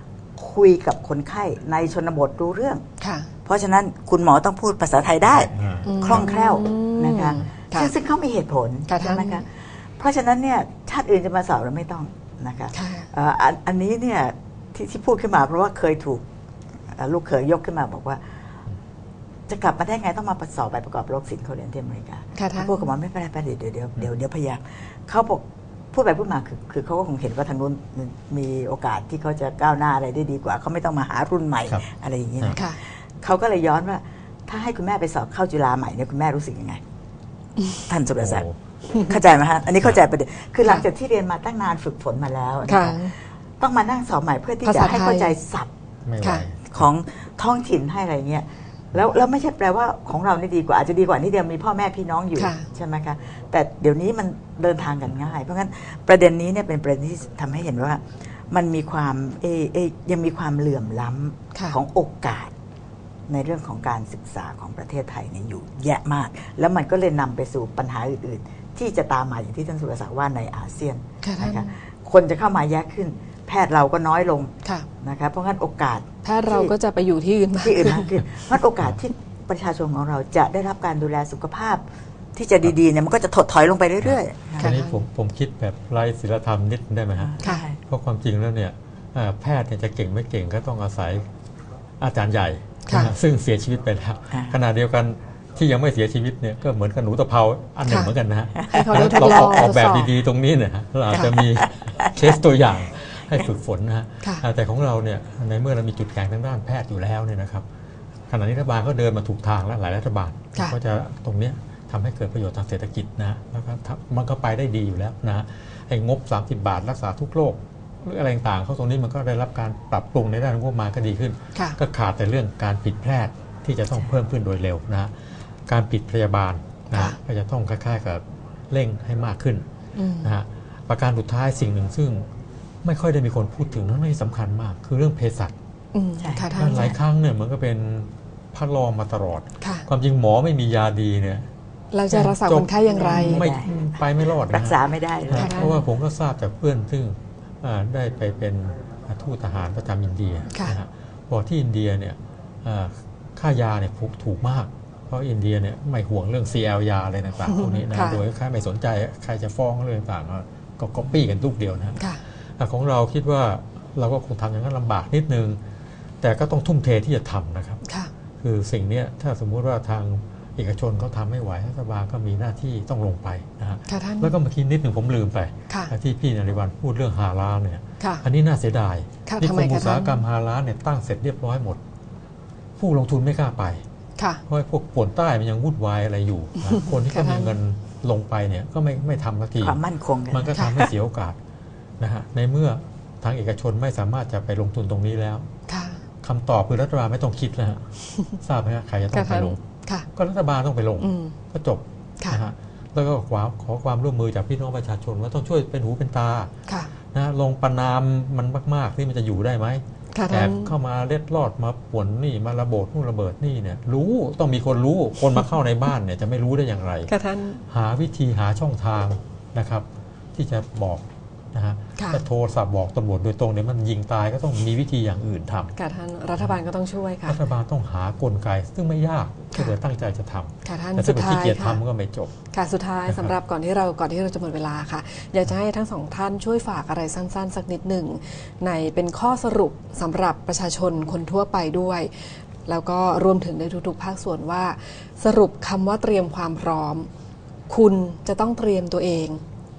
คุยกับคนไข้ในชนบทรู้เรื่องค่ะเพราะฉะนั้นคุณหมอต้องพูดภาษาไทยได้อ่าอืมคล่องแคล่วนะคะค่ะซึ่งซึ่งเขามีเหตุผลค่ะใช่ไหมท่าคะนเพราะฉะนั้นเนี่ยชาติอื่นจะมาสอบเราไม่ต้องนะคะค่ะเอ่ออันอันนี้เนี่ยที่ที่พูดขึ้นมาเพราะว่าเคยถูกเอ่อลูกเขยยกขึ้นมาบอกว่า จะกลับมาได้ไงต้องมาสอบใบประกอบโรคศิลป์เขาเรียนที่อเมริกาค่ะท่านเขาพูดกับหมอไม่เป็นไรไม่เป็นไรเดี๋ยวเดี๋ยวเดี๋ยวเดี๋ยวพยายามเขาบอกพูดไปพูดมาคือคือเขาก็คงเห็นว่าทางนู้นมีโอกาสที่เขาจะก้าวหน้าอะไรได้ดีกว่าเขาไม่ต้องมาหารุ่นใหม่ครับ อะไรอย่างนี้นะค่ะ เขาก็เลยย้อนว่า ถ้าให้คุณแม่ไปสอบเข้าจุฬาใหม่เนี่ยคุณแม่รู้สึกยังไงท่านสุรศักดิ์โอ้เข้าใจไหมฮะ อันนี้เข้าใจประเด็น คือหลังจากที่เรียนมาตั้งนานฝึกฝนมาแล้วนะค่ะ คะต้องมานั่งสอบใหม่เพื่อที่ภาจะษาให้ไทยเข้าใจศัพท์ไม่ไหว ค่ะ ของท้องถิ่นให้อะไรเงี้ย แล้วแล้วไม่ใช่แปลว่าของเรานี่ดีกว่าอาจจะดีกว่านี่เดียวมีพ่อแม่พี่น้องอยู่ค่ะใช่ไหมคะแต่เดี๋ยวนี้มันเดินทางกันง่าย เพราะงั้นประเด็นนี้เนี่ยเป็นประเด็นที่ทำให้เห็นว่ามันมีความเอเอยังมีความเหลื่อมล้ำค่ะ ของโอกาส ในเรื่องของการศึกษาของประเทศไทยเนี่ยอยู่แยะมาก แล้วมันก็เลยนำไปสู่ปัญหาอื่น ๆ ที่จะตามมาอย่างที่ท่านสุรศักดิ์ว่าในอาเซียนค่ะท่าน นะคะคนจะเข้ามาแยะขึ้นแพทย์เราก็น้อยลงค่ะนะคะเพราะงั้นโอกาสแพทย์เราก็จะไปอยู่ที่อื่นมากที่อื่นขึ้นมากขึ้นเพราะโอกาสที่ประชาชนของเราจะได้รับการดูแลสุขภาพที่จะดีๆเนี่ยมันก็จะถดถอยลงไปเรื่อยๆทีนี้ผมผมคิดแบบไร้ศีลธรรมนิดได้ไหมฮะค่ะใช่เพราะความจริงแล้วเนี่ยอ่าแพทย์เนี่ยจะเก่งไม่เก่งก็ต้องอาศัยอาจารย์ใหญ่ค่ะนะฮะซึ่งเสียชีวิตไปแล้วขณะเดียวกันที่ยังไม่เสียชีวิตเนี่ยก็เหมือนกับหนูตะเภาอันหนึ่งค่ะเหมือนกันนะฮะให้เขาได้ทดเราลอองอกออกแบบทดสอบดีๆตรงนี้เนี่ยฮะเราอาจจะมีเคสตัวอย่าง ให้ฝึกฝนนะฮะค่ะอ่าแต่ของเราเนี่ยในเมื่อเรามีจุดแข็งทางด้านแพทย์อยู่แล้วเนี่ยนะครับขณะนี้รัฐบาลก็เดินมาถูกทางแล้วหลายรัฐบาลค่ะก็จะตรงเนี้ยทำให้เกิดประโยชน์ทางเศรษฐกิจนะแล้วก็ทำมันก็ไปได้ดีอยู่แล้วนะฮะไอ้งบ 30 บาทรักษาทุกโรคหรืออะไรต่างๆเขาตรงนี้มันก็ได้รับการปรับปรุงในด้านงบประมาณก็ดีขึ้นค่ะก็ขาดแต่เรื่องการปิดแพทย์ที่จะต้องเพิ่มขึ้นโดยเร็วนะฮะการปิดพยาบาลนะฮะค่ะก็จะต้องคล้ายๆกับเร่งให้มากขึ้นอืมนะฮะประการสุดท้ายสิ่งหนึ่งซึ่ง ไม่ค่อยได้มีคนพูดถึงนั้นไม่สำคัญมาก คือเรื่องเภสัชอืมใช่ค่ะท่านหลายครั้งเนี่ยเหมือนก็เป็นพัดลองมาตลอด ค่ะ ความจริงหมอไม่มียาดีเนี่ยเราจะรักษาจบคนไข้อย่างไร ไม่ไปไม่รอดนะฮะรักษาไม่ได้เลย ค่ะ เพราะว่าผมก็ทราบจากเพื่อนซึ่งอ่าได้ไปเป็นทูตทหารประจำอินเดียค่ะ นะฮะบอกที่อินเดียเนี่ยอ่าค่ายาเนี่ยถูกถูกมาก เพราะอินเดียเนี่ยไม่ห่วงเรื่อง CL ยาอะไรต่างๆพวกนี้นะค่ะ โดยค่ายไม่สนใจใครจะฟ้องเรื่องต่างๆก็ก๊อปปี้กันทุกเดียวนะฮะ ค่ะแต่ ของเราคิดว่าเราก็คงทำอย่างนั้นลำบากนิดนึง แต่ก็ต้องทุ่มเทที่จะทำนะครับค่ะคือสิ่งเนี้ยถ้าสมมุติว่าทางเอกชนเขาทำไม่ไหวรัฐบาลก็มีหน้าที่ต้องลงไปนะฮะค่ะท่านแล้วก็เมื่อกี้นิดหนึ่งผมลืมไปค่ะที่พี่นริวันพูดเรื่องฮาลาลเนี่ยค่ะอันนี้น่าเสียดายค่ะนิทำคไมมคะอุตสาหกรรมท่านฮาลาลเนี่ยตั้งเสร็จเรียบร้อยหมด ผู้ลงทุนไม่กล้าไปค่ะเพราะพวกป่วนใต้มันยังวุ่นวายอะไรอยู่นะคนที่เขาค่ะมีเงินลงไปเนี่ยก็ไม่ไม่ทำสักทีความมั่นคงกันมันก็ทำให้เสียโอกาส นะฮะในเมื่อทางเอกชนไม่สามารถจะไปลงทุนตรงนี้แล้วค่ะคำตอบคือรัฐบาลไม่ต้องคิดแล้วฮะทราบไหมฮะใครจะต้อค่ะงไปท่านลงค่ะก็รัฐบาลต้องไปลงอืมก็จบค่ะนะฮะแล้วก็ขอขอความร่วมมือจากพี่น้องประชาชนว่าต้องช่วยเป็นหูเป็นตาค่ะนะลงประนามมันมากๆที่มันจะอยู่ได้ไหมค่ะแอท่านบเข้ามาเล็ดลอดมาป่วนนี่มาระเบิดนู่นระเบิดนี่เนี่ยรู้ต้องมีคนรู้คนมาเข้าในบ้านเนี่ยจะไม่รู้ได้อย่างไรค่ะท่านหาวิธีหาช่องทางนะครับ ที่จะบอกนะฮะค่ะ ถ้าโทรศัพท์บอกตำรวจโดยตรงเนี่ยมันยิงตายก็ต้องมีวิธีอย่างอื่นทำค่ะท่านรัฐบาลก็ต้องช่วยค่ะรัฐบาลต้องหากลไก ซึ่งไม่ยากถ้าเกิดตั้งใจจะทำค่ะท่านแต่สุถ้าดเกิดท้าขี้ยเกียจค่ะทำก็ไม่จบ ค่ะสุดท้ายนะครับสำหรับก่อนที่เราก่อนที่เราจะหมดเวลาค่ะ อยากจะให้ทั้งสองท่านช่วยฝากอะไรสั้น ๆ สักนิดหนึ่งในเป็นข้อสรุปสำหรับประชาชนคนทั่วไปด้วย แล้วก็รวมถึงในทุกๆ ภาคส่วนว่า สรุปคำว่าเตรียมความพร้อม คุณจะต้องเตรียมตัวเอง